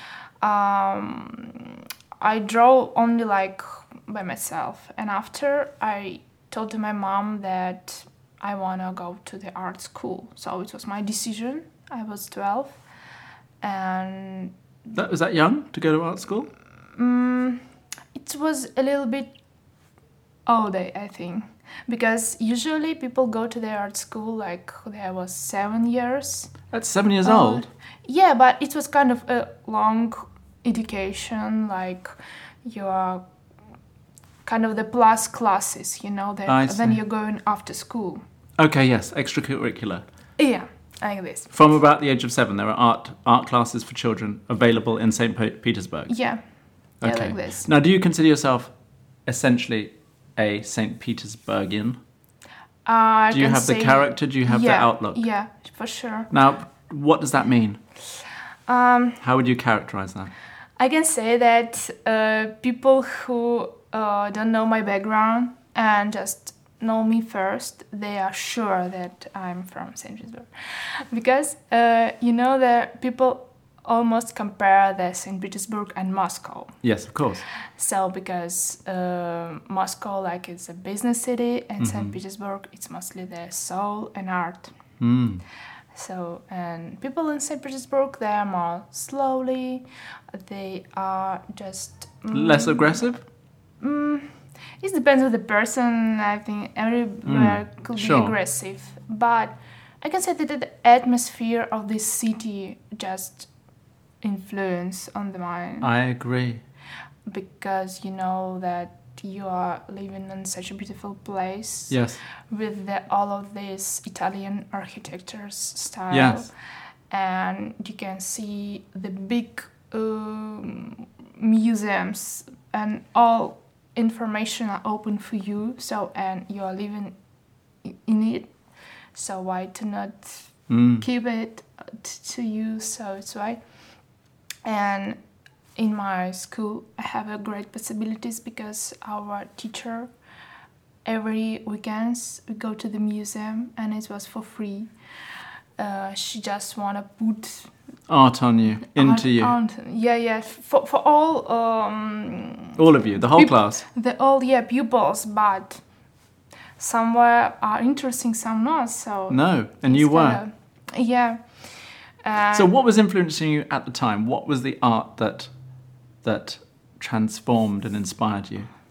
um, I draw only like by myself. And after I told to my mom that I wanna go to the art school, so it was my decision. I was twelve, and That, was that young to go to art school? Mm, it was a little bit older, I think, because usually people go to their art school like there was seven years. At seven years old? Yeah, but it was kind of a long education, like you are kind of the plus classes, you know, I that then see. you're going after school. Okay, yes, extracurricular. Yeah, like this. From about the age of seven, there are art art classes for children available in Saint Pe- Petersburg. Yeah, yeah, Okay. like this. Now, do you consider yourself essentially a Saint Petersburgian? Uh, I Do you can have the say- character? Do you have the yeah, outlook? Yeah, for sure. Now, what does that mean? Um, How would you characterize that? I can say that uh, people who uh, don't know my background and just know me first, they are sure that I'm from St. Petersburg. Because, uh, you know, that people almost compare the St. Petersburg and Moscow. Yes, of course. So, because uh, Moscow, like, is a business city, and St. Petersburg, it's mostly the soul and art. Mm. So, and people in St. Petersburg, they are more slowly, they are just. mm, Less aggressive. Mm, it depends on the person. I think everywhere could Mm, sure. be aggressive, but I can say that the atmosphere of this city just influence on the mind I agree. because you know that you are living in such a beautiful place Yes. with the, all of this Italian architecture's style. Yes. And you can see the big um, museums and all information are open for you. So, and you are living i- in it. So why to not Mm. keep it t- to you so it's right and in my school i have a great possibilities because our teacher every weekends we go to the museum and it was for free uh, she just wanna put Art on you, into on- you, on- yeah, yeah. For, for all um, all of you, the whole Peop- class. the all yeah pupils, but some were are interesting, some not. So No, and you it's were. kinda- yeah. And So what was influencing you at the time? What was the art that that transformed and inspired you?